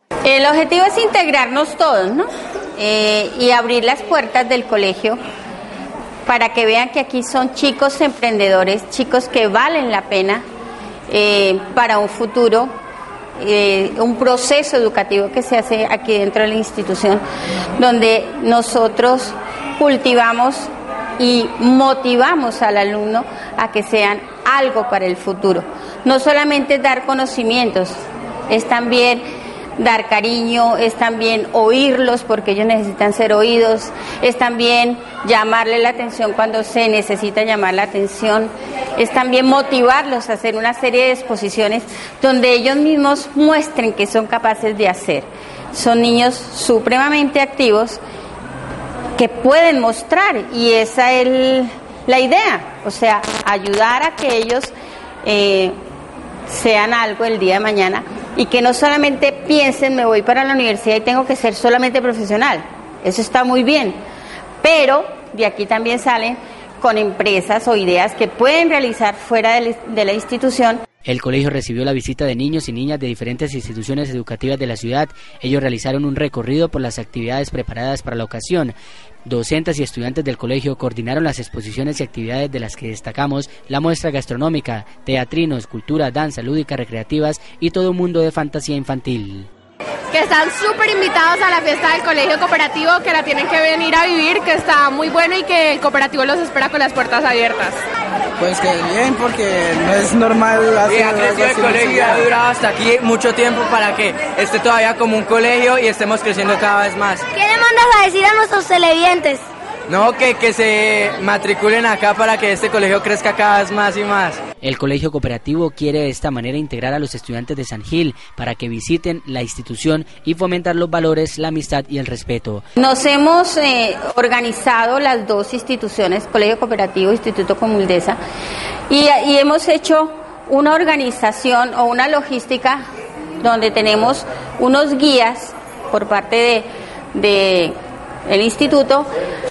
El objetivo es integrarnos todos, ¿no? Eh, y abrir las puertas del colegio para que vean que aquí son chicos emprendedores, chicos que valen la pena eh, para un futuro eh, un proceso educativo que se hace aquí dentro de la institución, donde nosotros cultivamos y motivamos al alumno a que sean algo para el futuro. No solamente dar conocimientos, es también dar cariño, es también oírlos porque ellos necesitan ser oídos, es también llamarle la atención cuando se necesita llamar la atención, es también motivarlos a hacer una serie de exposiciones donde ellos mismos muestren que son capaces de hacer. Son niños supremamente activos que pueden mostrar y esa es la idea, o sea, ayudar a que ellos eh, sean algo el día de mañana y que no solamente piensen me voy para la universidad y tengo que ser solamente profesional, eso está muy bien, pero de aquí también salen con empresas o ideas que pueden realizar fuera de la institución. El colegio recibió la visita de niños y niñas de diferentes instituciones educativas de la ciudad. Ellos realizaron un recorrido por las actividades preparadas para la ocasión. Docentes y estudiantes del colegio coordinaron las exposiciones y actividades de las que destacamos la muestra gastronómica, teatrinos, cultura, danza, lúdica, recreativas y todo un mundo de fantasía infantil que están súper invitados a la fiesta del colegio cooperativo, que la tienen que venir a vivir, que está muy bueno y que el cooperativo los espera con las puertas abiertas. Pues que bien, porque no es normal hacer sí, el colegio ha durado hasta aquí mucho tiempo para que esté todavía como un colegio y estemos creciendo cada vez más. ¿Qué le mandas a decir a nuestros televidentes? No, que, que se matriculen acá para que este colegio crezca cada vez más y más. El colegio cooperativo quiere de esta manera integrar a los estudiantes de San Gil para que visiten la institución y fomentar los valores, la amistad y el respeto. Nos hemos eh, organizado las dos instituciones, Colegio Cooperativo, Instituto Comuldesa, y, y hemos hecho una organización o una logística donde tenemos unos guías por parte de, de el instituto